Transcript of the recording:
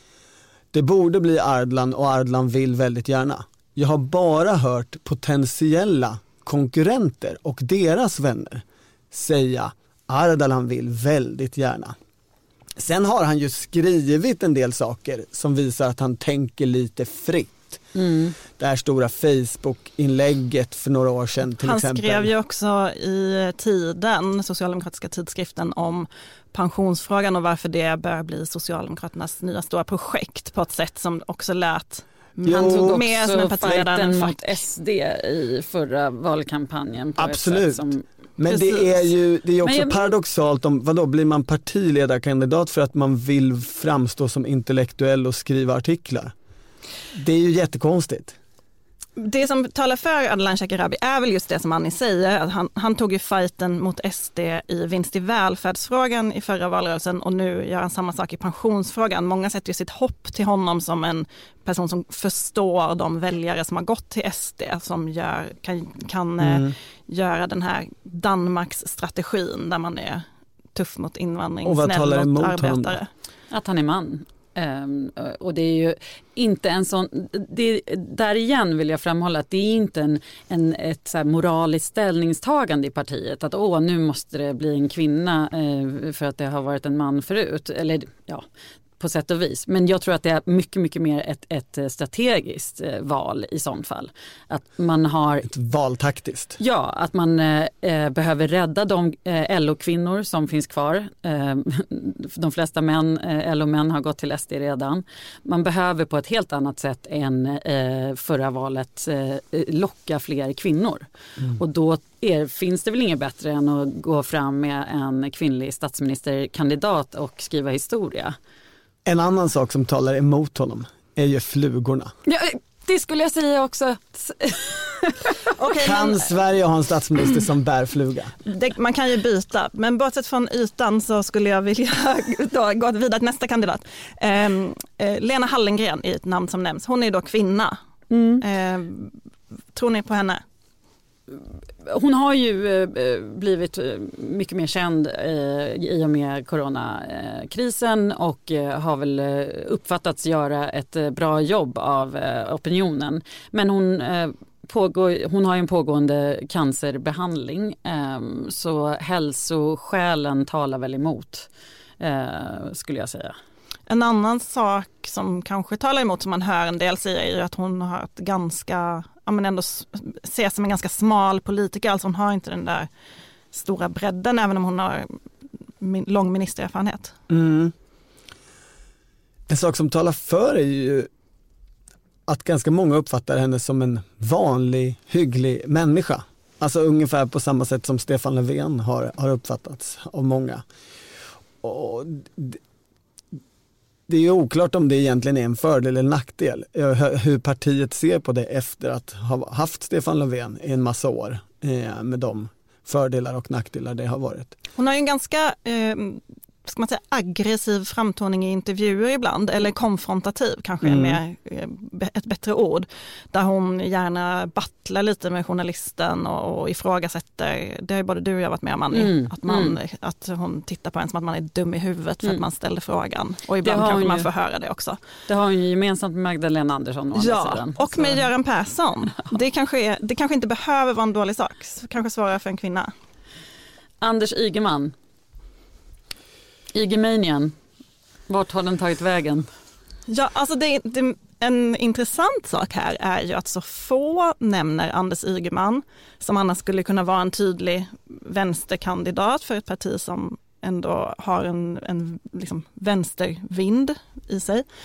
det borde bli Ardlan och Ardlan vill väldigt gärna. Jag har bara hört potentiella konkurrenter och deras vänner säga Ardalan vill väldigt gärna. Sen har han ju skrivit en del saker som visar att han tänker lite fritt. Det här stora Facebook-inlägget för några år sedan till Han exempel. skrev ju också i Tiden, socialdemokratiska tidskriften, om pensionsfrågan och varför det bör bli Socialdemokraternas nya stora projekt på ett sätt som också lät Jo. Han tog mer som en mot SD i förra valkampanjen. På Absolut. Ett sätt som, Men Precis. det är ju det är också jag- paradoxalt om, vadå blir man partiledarkandidat för att man vill framstå som intellektuell och skriva artiklar? Det är ju jättekonstigt. Det som talar för Ardalan Shekarabi är väl just det som Annie säger, att han, han tog ju fighten mot SD i vinst i välfärdsfrågan i förra valrörelsen och nu gör han samma sak i pensionsfrågan. Många sätter ju sitt hopp till honom som en person som förstår de väljare som har gått till SD, som gör, kan, kan Mm. eh, göra den här Danmarks strategin där man är tuff mot invandring, Och vad snäll talar mot emot honom arbetare. att han är man. Um, och det är ju inte en sån, det, där igen vill jag framhålla att det är inte en, en, ett så här moraliskt ställningstagande i partiet att åh nu måste det bli en kvinna eh, för att det har varit en man förut. Eller ja, på sätt och vis. Men jag tror att det är mycket, mycket mer ett, ett strategiskt eh, val i sånt fall. Att man har Ett valtaktiskt. Ja, att man eh, eh, behöver rädda de eh, LO-kvinnor som finns kvar. Eh, de flesta män, eh, LO-män har gått till SD redan. Man behöver på ett helt annat sätt än eh, förra valet eh, locka fler kvinnor. Och då är, finns det väl inget bättre än att gå fram med en kvinnlig statsministerkandidat och skriva historia. En annan sak som talar emot honom är ju flugorna. Ja, det skulle jag säga också. Okej, Kan men- Sverige ha en statsminister som bär fluga? Det, man kan ju byta, men bortsett från ytan så skulle jag vilja då gå vidare till nästa kandidat. Ehm, eh, Lena Hallengren är ett namn som nämns. Hon är då kvinna. Ehm, tror ni på henne? Hon har ju eh, blivit eh, mycket mer känd eh, i och med coronakrisen och har väl uppfattats göra ett bra jobb av opinionen. Men hon, pågår, hon har ju en pågående cancerbehandling så hälsoskälen talar väl emot skulle jag säga. En annan sak som kanske talar emot som man hör en del säga är ju att hon har ett ganska, ja men ändå ses som en ganska smal politiker, alltså hon har inte den där stora bredden även om hon har min, lång ministererfarenhet. Mm. En sak som talar för är ju att ganska många uppfattar henne som en vanlig, hygglig människa. Alltså ungefär på samma sätt som Stefan Löfven har, har uppfattats av många. Och det är oklart om det egentligen är en fördel eller nackdel. Eh, hur- partiet ser på det efter att ha haft Stefan Löfven i en massa år. Eh, med de fördelar och nackdelar det har varit. Hon har ju en ganska eh, ska man säga, aggressiv framtoning i intervjuer ibland, eller konfrontativ kanske är Mm. mer eh, ett bättre ord. Där hon gärna battlar lite med journalisten och, och ifrågasätter, det har ju både du och jag varit med om Annie, Mm, att, man, mm. att hon tittar på en som att man är dum i huvudet för Mm. att man ställer frågan. Och ibland kanske hon man ju. får höra det också. Det har hon ju gemensamt med Magdalena Andersson å Ja, sidan. och Så- med Göran Persson. Det kanske, är, det kanske inte behöver vara en dålig sak, kanske svårare för en kvinna. Anders Ygeman. Igemanien, Vart har den tagit vägen? Ja, alltså det, det, en intressant sak här är ju att så få nämner Anders Ygeman som annars skulle kunna vara en tydlig vänsterkandidat för ett parti som ändå har en, en liksom vänstervind i sig.